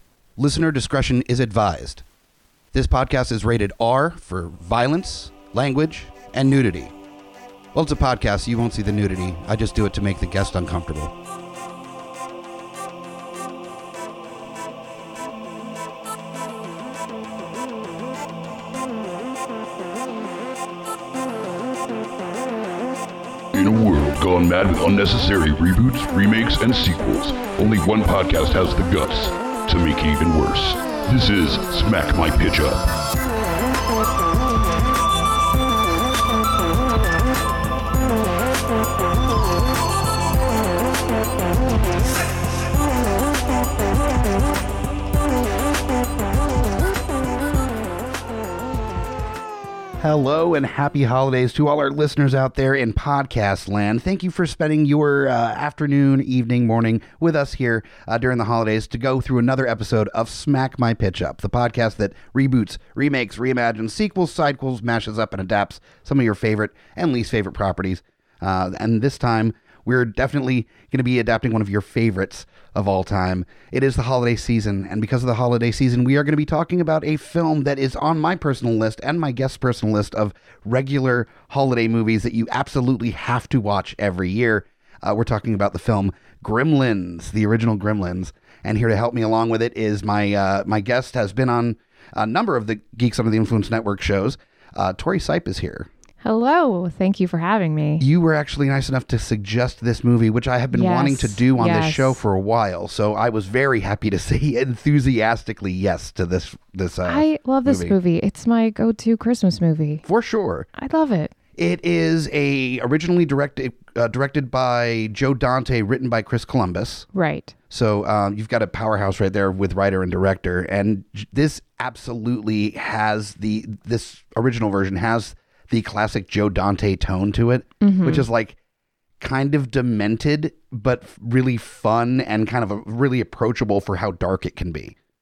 Listener discretion is advised. This podcast is rated R for violence, language, and nudity. Well, it's a podcast, so you won't see the nudity. I just do it to make the guest uncomfortable. In a world gone mad with unnecessary reboots, remakes, and sequels, only one podcast has the guts to make it even worse. This is Smack My Pitch Up. Hello and happy holidays to all our listeners out there in podcast land. Thank you for spending your uh, afternoon, evening, morning with us here uh, during the holidays to go through another episode of Smack My Pitch Up, the podcast that reboots, remakes, reimagines, sequels, sidequels, mashes up, and adapts some of your favorite and least favorite properties. Uh, and this time, we're definitely going to be adapting one of your favorites of all time. It is the holiday season, and because of the holiday season, we are going to be talking about a film that is on my personal list and my guest's personal list of regular holiday movies that you absolutely have to watch every year. Uh, we're talking about the film Gremlins, the original Gremlins, and here to help me along with it is my uh, my guest has been on a number of the Geeks Under the Influence Network shows. Uh, Tori Sipe is here. Hello. Thank you for having me. you were actually nice enough to suggest this movie, which I have been Yes, wanting to do on this yes. show for a while. So I was very happy to say enthusiastically yes to this this uh, I love this movie. movie. It's my go to Christmas movie. for sure. I love it. It is a originally directed uh, directed by Joe Dante, written by Chris Columbus. Right. So um, you've got a powerhouse right there with writer and director, and j- this absolutely has the this original version has the classic Joe Dante tone to it, which is like kind of demented but f- really fun and kind of a, really approachable for how dark it can be.